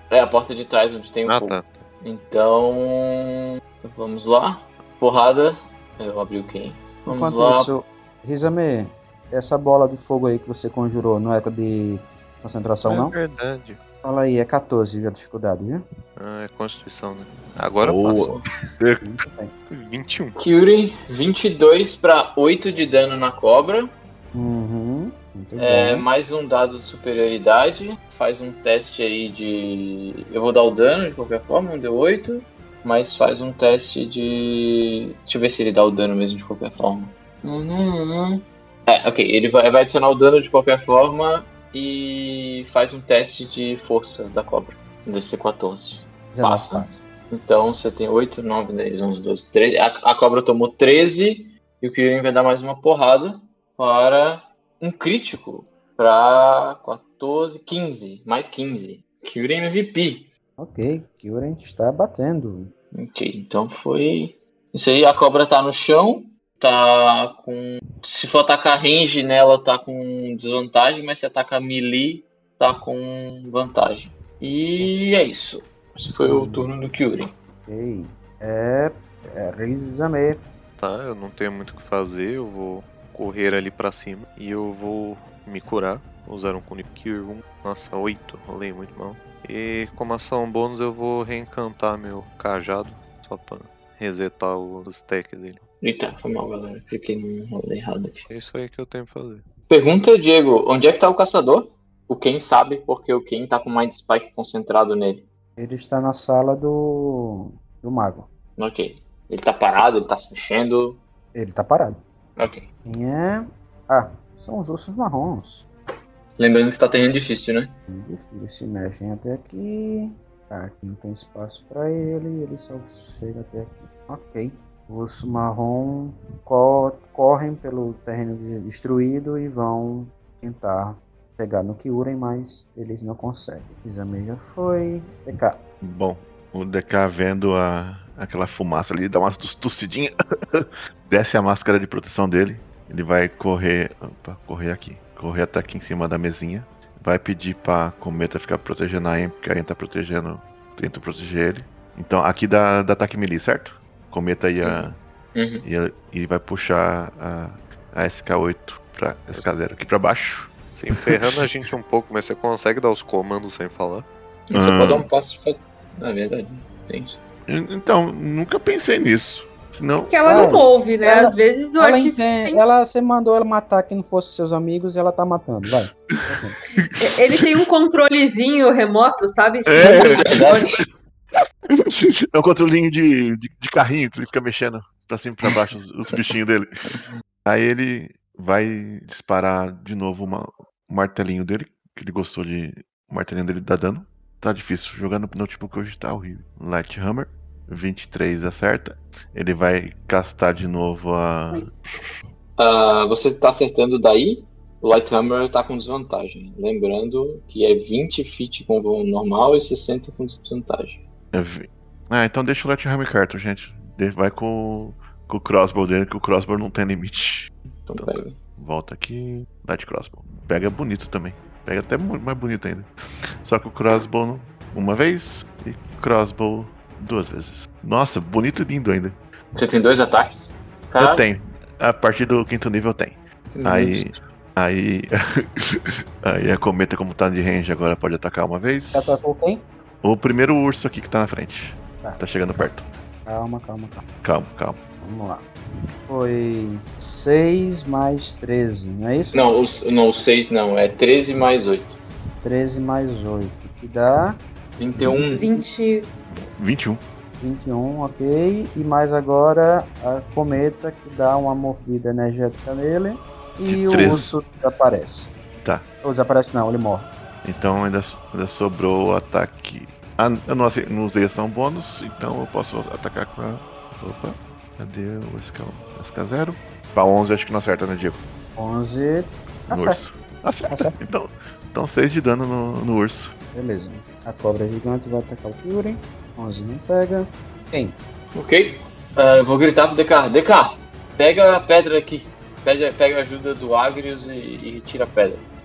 É a porta de trás onde tem o Ah, fogo. tá. Então. Vamos lá. Porrada. Eu abri o quem? Vamos Enquanto lá. isso, Rizame, essa bola de fogo aí que você conjurou não é de concentração, é Então não? verdade. Fala aí, é 14 viu, a dificuldade, viu? Ah, é constituição, né? Agora Boa. passa. Muito bem. 21. Kyuri, 22 para 8 de dano na cobra. Uhum, muito É, bem. mais um dado de superioridade. Faz um teste aí de. Eu vou dar o dano de qualquer forma, um D8. Mas faz um teste de. Deixa eu ver se ele dá o dano mesmo de qualquer forma. É, ok. Ele vai, vai adicionar o dano de qualquer forma e faz um teste de força da cobra. Um DC14. 19 passa. Então você tem 8, 9, 10, 11, 12, 13. A, a cobra tomou 13 e o Kyurem vai dar mais uma porrada para um crítico para 14, 15, mais 15. Kyurem é MVP. Ok, Kyurem está batendo. Ok, então foi isso aí. A cobra tá no chão, tá com. Se for atacar range nela, tá com desvantagem, mas se atacar melee, tá com vantagem. E é isso. Esse foi o turno do Kyurem. Ok. É. É Rizame. Tá, eu não tenho muito o que fazer, eu vou correr ali pra cima e eu vou me curar. Vou usar um Cunic Cure 1. Nossa, 8, rolei muito mal. E como ação bônus eu vou reencantar meu cajado, só pra resetar o stack dele. Eita, foi mal, galera. Fiquei no rolê errado aqui. É isso aí que eu tenho pra fazer. Pergunta, Diego, onde é que tá o caçador? O Ken sabe porque o Ken tá com o Mind Spike concentrado nele. Ele está na sala do. do mago. Ok. Ele tá parado, ele tá se mexendo. Ele tá parado. Ok. Quem é. Ah, são os ursos marrons. Lembrando que tá terreno difícil, né? Eles se mexem até aqui. Tá, aqui não tem espaço pra ele, ele só chega até aqui. Ok. Urso marrom co- correm pelo terreno des- destruído e vão tentar pegar no Kyurem, mas eles não conseguem. Exame já foi. TK. Bom, o DK vendo a, aquela fumaça ali, dá uma tus- tossidinha, desce a máscara de proteção dele. Ele vai correr. Opa, correr aqui. Correr até aqui em cima da mesinha. Vai pedir pra Cometa ficar protegendo a Em, porque a Em tá protegendo. Tenta proteger ele. Então, aqui dá, dá ataque melee, certo? Cometa ia, Uhum. ia, e vai puxar a, a SK8 pra SK0 aqui pra baixo. Sim, ferrando a gente um pouco, mas você consegue dar os comandos sem falar? Você Ah. pode dar um passo pra... Na verdade, é gente. En- Então, nunca pensei nisso. Senão. Que ela não É. ouve, né? Ela- Às vezes o Ela, artifício. entende, ela, você mandou ela matar quem não fosse seus amigos e ela tá matando, vai. Ele tem um controlezinho remoto, sabe? É. Verdade. É um controlinho de, de, de carrinho que ele fica mexendo pra cima e pra baixo, os, os bichinhos dele. Aí ele vai disparar de novo uma- o martelinho dele, que ele gostou de. O martelinho dele dá dano. Tá difícil. Jogar no notebook hoje tá horrível. Light Hammer, 23 acerta. Ele vai castar de novo a. Ah, você tá acertando daí, o Light Hammer tá com desvantagem. Lembrando que é 20 feet com voo normal e 60 com desvantagem. a vi- Ah, então deixa o Light Hammer Carton, gente. De- Vai com, o- com o crossbow dele, que o crossbow não tem limite. Então Então pega. Volta aqui. Light crossbow. Pega bonito também. Pega até mu- mais bonito ainda. Só que o crossbow não- uma vez e crossbow duas vezes. Nossa, bonito e lindo ainda. Você tem dois ataques? Tá. Eu tenho. A partir do quinto nível tem. Uhum. Aí. Aí. aí a cometa, como tá de range agora, pode atacar uma vez. Já atacou tá quem? O primeiro urso aqui que tá na frente. Tá. Tá chegando perto. Calma, calma, calma. Calma, calma. Vamos lá. Foi 6 mais 13, não é isso? Não, os, não, os 6 não, é 13 mais 8. 13 mais 8, que dá 21. 20. 21. 21, ok. E mais agora a cometa que dá uma mordida energética nele. E De o 13. urso desaparece. Tá. Ou desaparece não, ele morre. Então ainda, so- ainda sobrou o ataque. Ah, eu não, ace- não usei ação bônus, então eu posso atacar com a. Opa, cadê o SK, SK0? Pra 11 acho que não acerta, né, Diego? 11. No Acerta. urso. Acerta. Acerta. Então, então 6 de dano no, no urso. Beleza. A cobra gigante vai atacar o Kyurem. 11 não pega. Quem? Ok. Ah, eu vou gritar pro DK. DK, pega a pedra aqui. Pega, pega a ajuda do Agrius e, e tira a pedra.